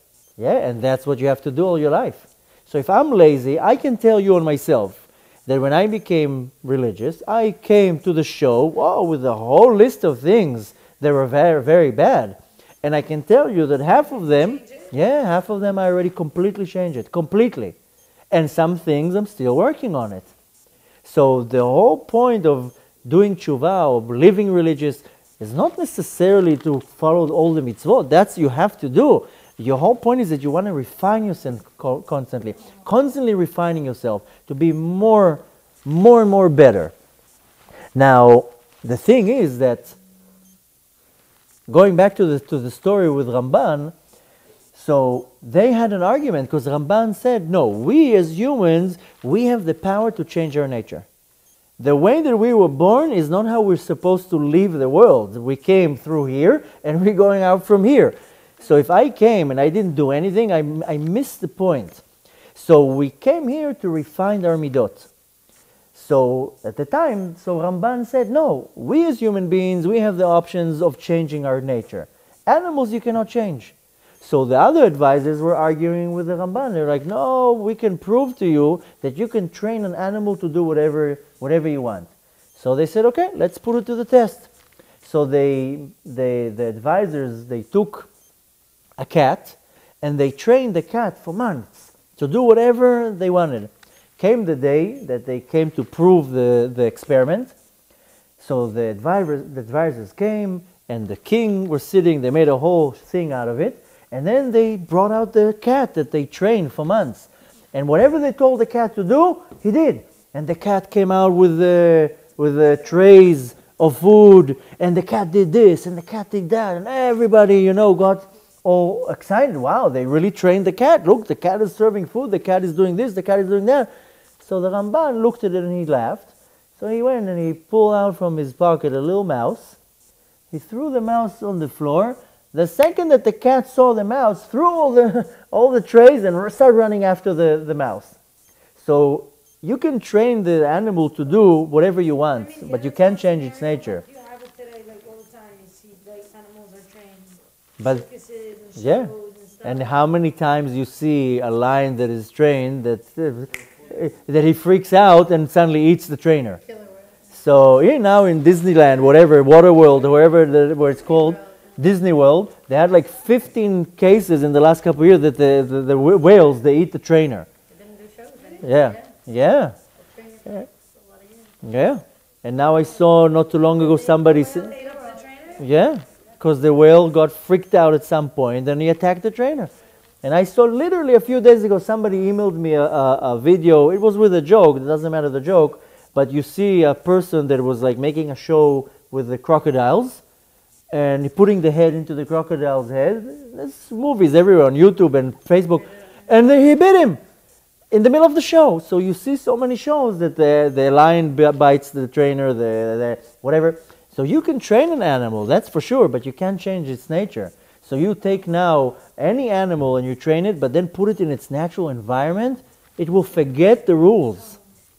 Yeah, and that's what you have to do all your life. So if I'm lazy, I can tell you on myself that when I became religious, I came to the show wow, with a whole list of things that were very, very bad. And I can tell you that half of them, yeah, half of them I already completely changed it, completely. And some things I'm still working on it. So the whole point of doing tshuva or living religious is not necessarily to follow all the mitzvot. That's you have to do. Your whole point is that you want to refine yourself constantly, constantly refining yourself to be more, more and more better. Now, the thing is that going back to the to the story with Ramban, so they had an argument because Ramban said, no, we as humans, we have the power to change our nature. The way that we were born is not how we're supposed to leave the world. We came through here and we're going out from here. So if I came and I didn't do anything, I, I missed the point. So we came here to refine our midot. So at the time, so Ramban said, no, we as human beings, we have the options of changing our nature. Animals you cannot change. So the other advisors were arguing with the Ramban. They're like, no, we can prove to you that you can train an animal to do whatever, whatever you want. So they said, okay, let's put it to the test. So they, they, the advisors, they took a cat and they trained the cat for months to do whatever they wanted. Came the day that they came to prove the, the experiment. So the advisors, the advisors came and the king was sitting, they made a whole thing out of it. And then they brought out the cat that they trained for months. And whatever they told the cat to do, he did. And the cat came out with the, with the trays of food, and the cat did this, and the cat did that, and everybody, you know, got all excited. Wow, they really trained the cat. Look, the cat is serving food, the cat is doing this, the cat is doing that. So the Ramban looked at it and he laughed. So he went and he pulled out from his pocket a little mouse. He threw the mouse on the floor. The second that the cat saw the mouse, threw all the, all the trays and started running after the, the mouse. So you can train the animal to do whatever you want, I mean, but you can't change its nature. You have it today, like all the time. You see, like animals are trained, But circuses yeah. and how many times you see a lion that is trained that uh, that he freaks out and suddenly eats the trainer. So here now in Disneyland, whatever, Waterworld, wherever the, where it's called, Disney World, they had like 15 cases in the last couple of years that the, the, the whales, they eat the trainer. They didn't do shows anymore. Yeah, yeah, Yeah. for a lot of years. yeah. And now I saw not too long ago somebody said, they up the trainer? yeah, because the whale got freaked out at some point and he attacked the trainer. And I saw literally a few days ago somebody emailed me a, a, a video. It was with a joke. It doesn't matter the joke, but you see a person that was like making a show with the crocodiles, and putting the head into the crocodile's head. There's movies everywhere on YouTube and Facebook, and he bit him in the middle of the show. So you see so many shows that the the lion bites the trainer, the, the whatever. So you can train an animal, that's for sure, but you can't change its nature. So you take now any animal and you train it, but then put it in its natural environment, it will forget the rules.